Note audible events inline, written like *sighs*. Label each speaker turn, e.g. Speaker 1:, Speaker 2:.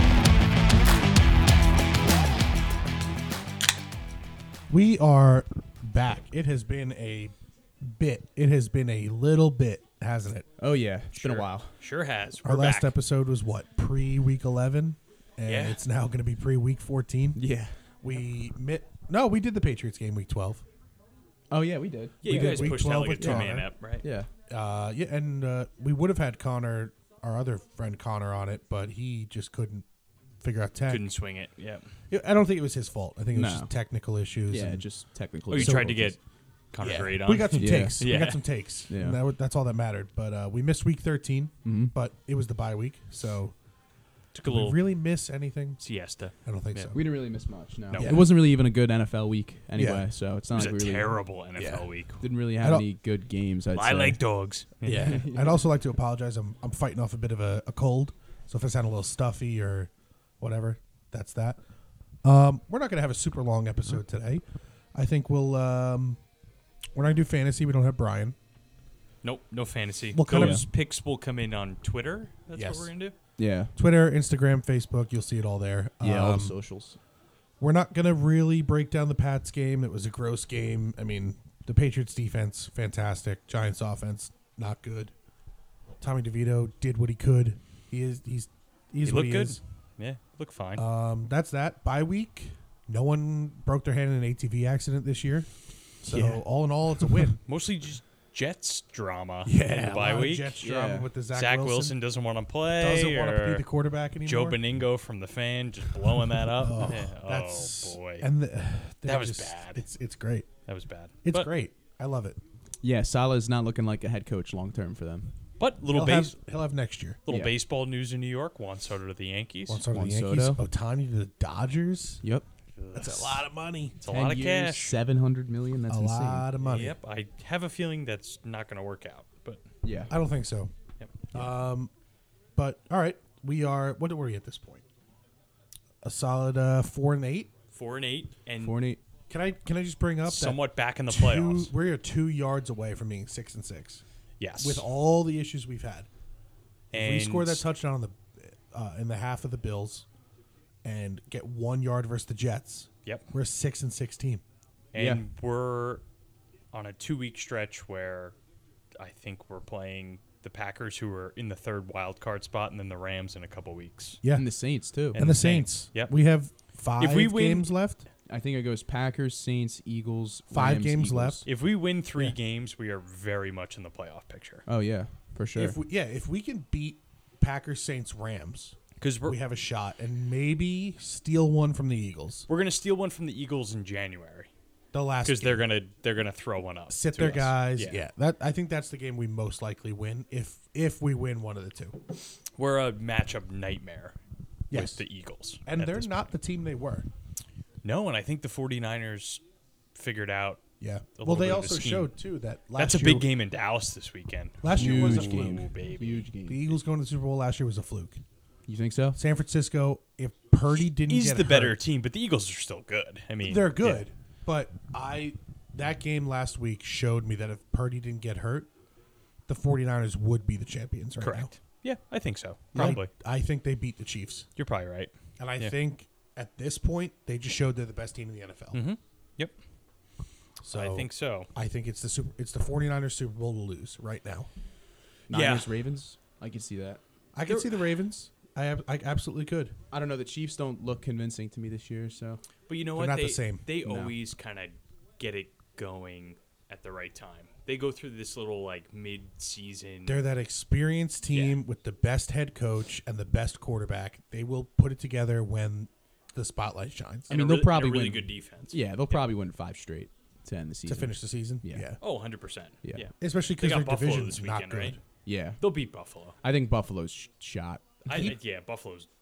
Speaker 1: We are back. It has been a bit. It has been a little bit, hasn't it?
Speaker 2: Oh yeah, it's been a while.
Speaker 3: Sure has.
Speaker 1: Our
Speaker 3: We're
Speaker 1: last
Speaker 3: back.
Speaker 1: episode was what pre week eleven, and
Speaker 3: Yeah.
Speaker 1: it's now going to be pre week fourteen.
Speaker 2: Yeah.
Speaker 1: We mit. No, we did the Patriots game week twelve.
Speaker 2: Oh yeah, we did.
Speaker 3: Yeah, you
Speaker 1: did
Speaker 3: guys
Speaker 1: week
Speaker 3: pushed
Speaker 1: 12
Speaker 3: out like a
Speaker 1: with
Speaker 3: two man
Speaker 1: Connor.
Speaker 3: up, right?
Speaker 2: Yeah.
Speaker 1: Uh, yeah, and uh, we would have had Connor, our other friend Connor, on it, but he just couldn't figure out tech.
Speaker 3: Couldn't swing it. Yeah.
Speaker 1: Yeah, I don't think it was his fault. I think it was
Speaker 2: No.
Speaker 1: just technical issues.
Speaker 2: Yeah,
Speaker 1: and-
Speaker 2: just
Speaker 3: Oh,
Speaker 2: technically.
Speaker 3: you
Speaker 1: So-
Speaker 3: tried to get Connor
Speaker 1: Yeah.
Speaker 3: Grade on.
Speaker 1: We got some
Speaker 2: Yeah.
Speaker 1: takes. We
Speaker 3: Yeah.
Speaker 1: got some takes.
Speaker 2: Yeah. Mm-hmm.
Speaker 1: And that, wa- that's all that mattered. But uh, we missed week 13, but it was the bye week. So
Speaker 3: took
Speaker 1: did
Speaker 3: a
Speaker 1: we
Speaker 3: little
Speaker 1: really miss anything?
Speaker 3: siesta.
Speaker 1: I don't think
Speaker 3: Yeah. *laughs*
Speaker 1: so.
Speaker 2: We didn't really miss much. No,
Speaker 3: No.
Speaker 1: Yeah.
Speaker 2: it wasn't really even a good NFL week anyway.
Speaker 1: Yeah.
Speaker 2: So it's
Speaker 3: It
Speaker 2: not
Speaker 3: was
Speaker 2: like
Speaker 3: a
Speaker 2: we really
Speaker 3: terrible NFL
Speaker 1: Yeah.
Speaker 3: week.
Speaker 2: didn't really
Speaker 1: I
Speaker 2: have
Speaker 1: don't-
Speaker 2: any good games. I'd
Speaker 3: I
Speaker 2: say.
Speaker 3: like dogs.
Speaker 1: yeah.
Speaker 2: *laughs*
Speaker 1: I'd also like to apologize. I'm, I'm fighting off a bit of a, a cold. So if I sound a little stuffy or whatever, that's that. Um, we're not going to have a super long episode today. I think we'll. Um, when I do fantasy, we don't have Brian.
Speaker 3: Nope, no fantasy.
Speaker 1: What kind
Speaker 2: of-
Speaker 3: Those picks will come in on Twitter. That's
Speaker 1: Yes.
Speaker 3: what we're gonna do.
Speaker 2: Yeah.
Speaker 1: Twitter, Instagram, Facebook, you'll see it all there.
Speaker 2: Yeah. all
Speaker 1: Um,
Speaker 2: the socials.
Speaker 1: We're not going to really break down the Pats game. It was a gross game. I mean, the Patriots defense, fantastic. Giants offense, not good. Tommy DeVito did what he could. He is he's he's
Speaker 3: He
Speaker 1: what
Speaker 3: looked
Speaker 1: he
Speaker 3: good.
Speaker 1: is.
Speaker 3: Yeah, look fine.
Speaker 1: Um, that's that. Bye week. No one broke their hand in an ATV accident this year. So
Speaker 2: Yeah.
Speaker 1: all in all, it's a
Speaker 3: *laughs*
Speaker 1: win.
Speaker 3: Mostly just Jets drama. in the
Speaker 1: a
Speaker 3: bye
Speaker 1: lot of
Speaker 3: week.
Speaker 1: Jets
Speaker 2: Yeah.
Speaker 1: drama with the Zach,
Speaker 3: Zach, Wilson. doesn't want to play.
Speaker 1: doesn't want to
Speaker 3: or
Speaker 1: be the quarterback anymore.
Speaker 3: Joe Beningo from the fan just blowing that up.
Speaker 1: *laughs* Oh,
Speaker 3: Yeah. Oh,
Speaker 1: that's
Speaker 3: boy,
Speaker 1: and the, *sighs* they're
Speaker 3: was
Speaker 1: just-
Speaker 3: bad.
Speaker 1: It's it's great.
Speaker 3: that was bad.
Speaker 1: It's
Speaker 3: But-
Speaker 1: great. I love it.
Speaker 2: Yeah, Salah is not looking like a head coach long term for them.
Speaker 3: But little
Speaker 1: He'll
Speaker 3: base,
Speaker 1: have, he'll have next year.
Speaker 3: little
Speaker 2: Yeah.
Speaker 3: baseball news in New York. Juan Soto to the Yankees.
Speaker 1: One star to the
Speaker 2: Juan
Speaker 1: Yankees.
Speaker 2: Soto.
Speaker 1: Otani to the Dodgers.
Speaker 2: Yep.
Speaker 1: That's a lot of money.
Speaker 3: It's a lot of cash.
Speaker 2: Seven hundred million. That's
Speaker 1: a
Speaker 2: insane.
Speaker 1: lot of money.
Speaker 3: Yep, I have a feeling that's not going to work out. But
Speaker 2: Yeah.
Speaker 1: I don't think so. Um,
Speaker 3: yep.
Speaker 1: But all right, we are. What were we at this point? A solid uh, four and eight.
Speaker 3: four and eight, and
Speaker 2: Four and eight.
Speaker 1: Can I can I just bring up
Speaker 3: somewhat back in the
Speaker 1: that two,
Speaker 3: playoffs.
Speaker 1: We're two yards away from being six and six
Speaker 3: Yes,
Speaker 1: with all the issues we've had.
Speaker 3: and
Speaker 1: if we score that touchdown on the uh, in the half of the Bills and get one yard versus the Jets.
Speaker 3: Yep.
Speaker 1: we're a six and six team.
Speaker 3: and we're on a two-week stretch where I think we're playing the Packers, who are in the third wild card spot, and then the Rams in a couple weeks.
Speaker 1: Yeah,
Speaker 2: And the Saints too.
Speaker 1: and the Saints.
Speaker 3: Yep.
Speaker 1: we have five
Speaker 3: If we win-
Speaker 1: games left.
Speaker 2: I think it goes Packers, Saints, Eagles.
Speaker 1: Five
Speaker 2: Rams,
Speaker 1: games
Speaker 2: Eagles.
Speaker 1: left.
Speaker 3: If we win three games, we are very much in the playoff
Speaker 1: Uh,
Speaker 3: picture
Speaker 2: Oh yeah, for sure.
Speaker 1: If we, yeah, if we can beat Packers, Saints, Rams,
Speaker 3: because we're
Speaker 1: we have a shot, and maybe steal one from the Eagles.
Speaker 3: we're going to steal one from the Eagles in January
Speaker 1: The last
Speaker 3: because they're
Speaker 1: game.
Speaker 3: going to they're going to throw one up.
Speaker 1: sit
Speaker 3: to
Speaker 1: their
Speaker 3: us.
Speaker 1: guys. Yeah. that I think that's the game we most likely win if if we win one of the two.
Speaker 3: we're a matchup nightmare
Speaker 1: Yes.
Speaker 3: with the Eagles.
Speaker 1: And
Speaker 3: at
Speaker 1: they're
Speaker 3: this
Speaker 1: not the team they were.
Speaker 3: point. No, and I think the 49ers figured out
Speaker 1: Yeah.
Speaker 3: A
Speaker 1: well,
Speaker 3: little
Speaker 1: they
Speaker 3: bit of a
Speaker 1: also
Speaker 3: scheme.
Speaker 1: showed too that last
Speaker 3: that's a
Speaker 1: year,
Speaker 3: big game in Dallas this weekend.
Speaker 1: Last year was a
Speaker 2: Huge
Speaker 1: fluke.
Speaker 3: Ooh, baby.
Speaker 2: Huge
Speaker 1: The
Speaker 2: game.
Speaker 1: Eagles going to the Super Bowl last year was a fluke.
Speaker 2: You think so?
Speaker 1: San Francisco, if Purdy didn't
Speaker 3: He's
Speaker 1: get
Speaker 3: the better
Speaker 1: hurt-
Speaker 3: team, but the Eagles are still good. I mean,
Speaker 1: they're
Speaker 3: yeah.
Speaker 1: good. But I that game last week showed me that if Purdy didn't get hurt, the 49ers would be the champions right
Speaker 3: Correct.
Speaker 1: now.
Speaker 3: Yeah, I think so.
Speaker 1: I-
Speaker 3: Probably.
Speaker 1: I, think they beat the Chiefs.
Speaker 3: You're probably right.
Speaker 1: And I
Speaker 3: Yeah.
Speaker 1: think at this point they just showed they're the best team in the NFL.
Speaker 3: Yep.
Speaker 1: So
Speaker 3: Mm-hmm. I think so.
Speaker 1: I think it's the super it's the 49ers Super Bowl to lose right now.
Speaker 2: Niners,
Speaker 3: Yeah.
Speaker 2: Ravens. I could see that.
Speaker 1: I could see the Ravens. I ab- I absolutely could.
Speaker 2: I don't know. The Chiefs don't look convincing to me this year. So
Speaker 3: But you know
Speaker 1: They're
Speaker 3: what?
Speaker 1: not
Speaker 3: they,
Speaker 1: the same.
Speaker 3: They
Speaker 2: No.
Speaker 3: always kind of get it going at the right time. They go through this little like mid-season.
Speaker 1: They're that experienced team with the best head coach and the best quarterback. They will put it together when the spotlight shines
Speaker 2: I mean, they'll
Speaker 3: and a really, and
Speaker 2: probably
Speaker 3: a really
Speaker 2: win.
Speaker 3: good defense.
Speaker 2: yeah, they'll probably win five straight to end the
Speaker 1: to
Speaker 2: season.
Speaker 1: finish the season.
Speaker 2: Yeah.
Speaker 3: Oh, 100%. Yeah.
Speaker 2: Yeah.
Speaker 1: Especially
Speaker 3: They
Speaker 1: because
Speaker 3: got
Speaker 1: their
Speaker 3: Buffalo
Speaker 1: division's
Speaker 3: this
Speaker 1: not
Speaker 3: weekend,
Speaker 1: good.
Speaker 3: right?
Speaker 2: Yeah,
Speaker 3: They'll beat Buffalo.
Speaker 2: I think Buffalo's sh- shot.
Speaker 3: I, I, yeah, Buffalo's